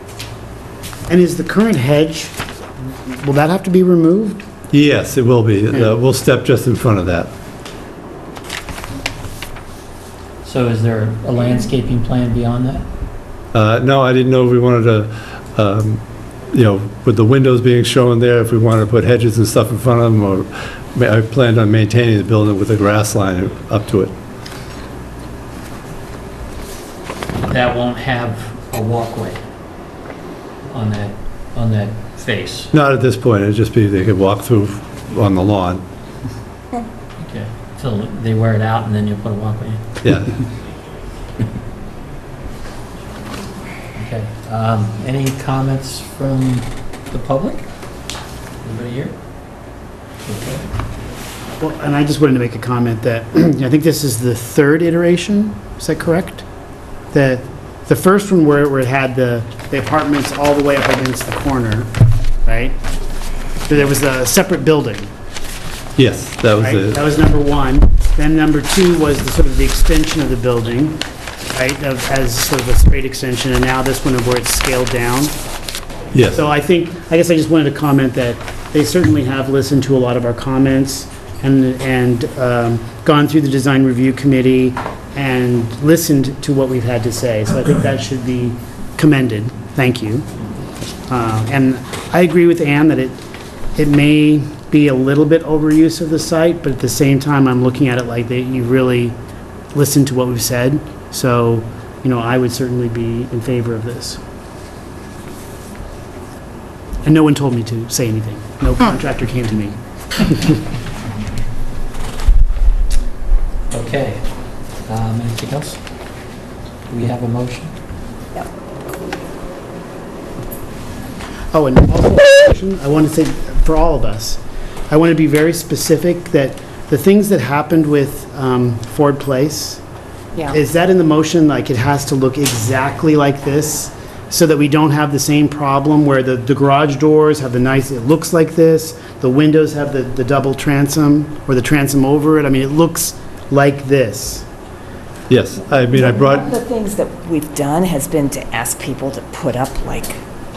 And is the current hedge, will that have to be removed? Yes, it will be. Uh, We'll step just in front of that. So is there a landscaping plan beyond that? Uh, No, I didn't know if we wanted to, um, you know, with the windows being shown there, if we wanted to put hedges and stuff in front of them, or ma- I planned on maintaining the building with a grass line up to it. That won't have a walkway on that, on that face. Not at this point, it'd just be they could walk through on the lawn. Okay. Till they wear it out and then you'll put a walkway in. Yeah, Okay. Um, Any comments from the public? Anybody here? Okay. Well, and I just wanted to make a comment that, I think this is the third iteration, is that correct? The, the first one where, where it had the, the apartments all the way up against the corner, right? There was a separate building, yes, that was right? That it. was number one. Then number two was the sort of the extension of the building, right, of- as sort of a straight extension, and now this one of where it's scaled down. Yes, So I think, I guess I just wanted to comment that they certainly have listened to a lot of our comments and, and um, gone through the design review committee and listened to what we've had to say. So I think that should be commended. Thank you. Uh, And I agree with Ann that it, it may be a little bit overuse of the site, but at the same time, I'm looking at it like that you really listened to what we've said. So, you know, I would certainly be in favor of this. And no one told me to say anything. No contractor came to me. Okay. Um, Anything else? Do we have a motion? Oh, and also, I want to say, for all of us, I want to be very specific that the things that happened with um, Ford Place, Yeah, is that in the motion, like it has to look exactly like this? So that we don't have the same problem where the, the garage doors have the nice, it looks like this, the windows have the, the double transom or the transom over it. I mean, it looks like this. yes. I mean, I One brought, of the things that we've done has been to ask people to put up like